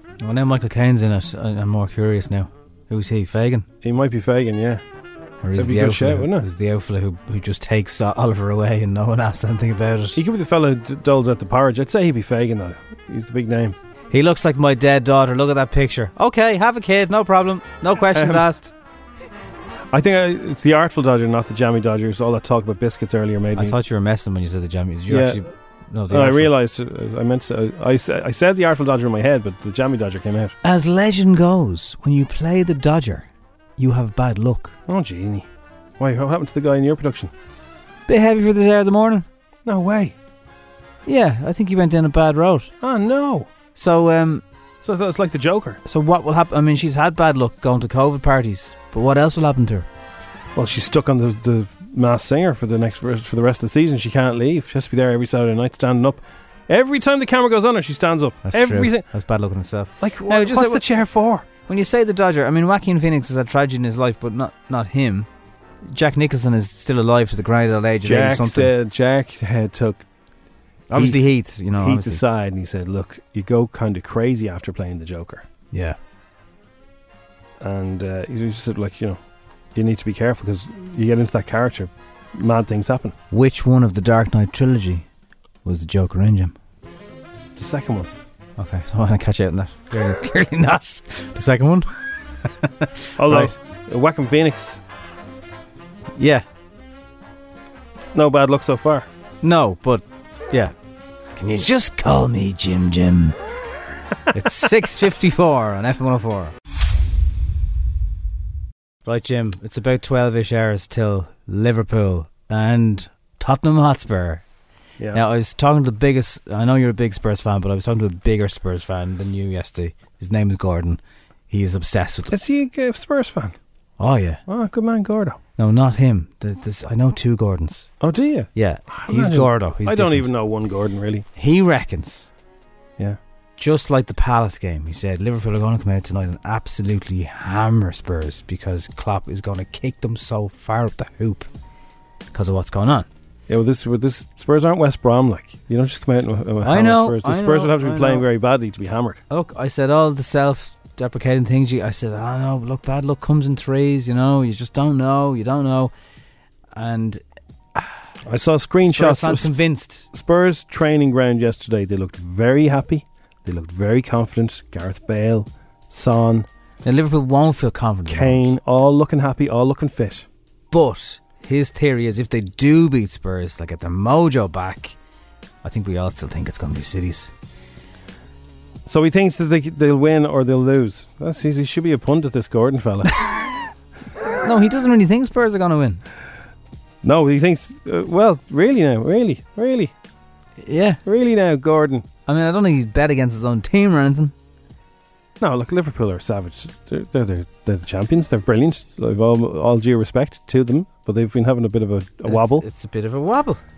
Well, now Michael Caine's in it. I, I'm more curious now. Who's he? Fagan? He might be Fagin, yeah. Or is That'd be the a good outfit? shout, wouldn't it? Is the outfit who, who just takes uh, Oliver away and no one asks anything about it? He He, could be the fellow that doles out the porridge. I'd say he'd be Fagin though. He's the big name. looks like my dead daughter. Look at that picture. Okay, have a kid. No problem. No questions Um, asked. I think I, it's the artful dodger, not the jammy dodger. So all that talk about biscuits earlier made I me. thought you were messing when you said the jammy. Did you Yeah. actually? No, the And I outfit. realised uh, I meant to, I, sa- I said the artful dodger in my head, but the jammy dodger came out. As legend goes, when you play the Dodger, you have bad luck. Oh genie, why? What happened to the guy in your production? Bit heavy for this hour of the morning. No way. Yeah, I think he went down a bad road. Oh no. So, um, So that's like the Joker. so what will happen? I mean, she's had bad luck going to COVID parties, but what else will happen to her? Well, she's stuck on the the mass singer for the next for the rest of the season. She can't leave. She has to be there every Saturday night, standing up. Every time the camera goes on her, she stands up. That's every true. si- That's bad luck in itself. like No, what- what's just like the what- chair for? When you say the Dodger, I mean Joaquin Phoenix has had tragedy in his life, but not not him. Jack Nicholson is still alive to the grand old age of eighty Jack something. said. Jack had took obviously, Heath, you know, he obviously. decided and he said, "Look, you go kind of crazy after playing the Joker, yeah, and uh, he just said, like, you know, you need to be careful because you get into that character, mad things happen." which one of the Dark Knight trilogy was the Joker in Jim? The second one, Okay, so I want to catch out on that. Clearly, clearly not. The second one? although Right. uh, Whacking Phoenix, Yeah. no bad luck so far. No, but yeah. Can you just call me Jim Jim? it's 6.54 on F104. Right, Jim, it's about 12-ish hours till Liverpool and Tottenham Hotspur. Yeah, Now, I was talking to the biggest... I know you're a big Spurs fan, but I was talking to a bigger Spurs fan than you yesterday. His name is Gordon. He is obsessed with... is he a Spurs fan? Oh, yeah. Oh, good man, Gordo. No, not him. Th- this- I know two Gordons. Oh, do you? Yeah, I'm he's not- Gordo. He's I don't different. even know one Gordon really. He reckons, Yeah, just like the Palace game, he said Liverpool are going to come out tonight and absolutely hammer Spurs because Klopp is going to kick them so far up the hoop because of what's going on. Yeah, well, this, well, this Spurs aren't West Brom. Like you don't just come out and uh, hammer know, Spurs. The I Spurs know, would have to I be playing know. very badly to be hammered. Look, I said all the self deprecating things. You, I said, I oh, know, look, bad luck comes in threes, you know, you just don't know, you don't know. And I saw Spurs screenshots of fans convinced. Spurs training ground yesterday. They looked very happy. They looked very confident. Gareth Bale, Son, Now, Liverpool won't feel confident. about it. Kane, all looking happy, all looking fit. But his theory is if they do beat Spurs, they get their mojo back. I think we all still think it's going to be Cities. So he thinks that they, they'll win or they'll lose. That's easy. He should be a pundit, this Gordon fella. No, he doesn't really think Spurs are going to win. no, he thinks. Uh, well, really now, really, really, Yeah. really now, Gordon. I mean, I don't think he'd bet against his own team or anything. No, look, Liverpool are savage. They're they're, they're, they're the champions. They're brilliant. I've all, all due respect to them, but they've been having a bit of a, a It's- wobble, It's a bit of a wobble.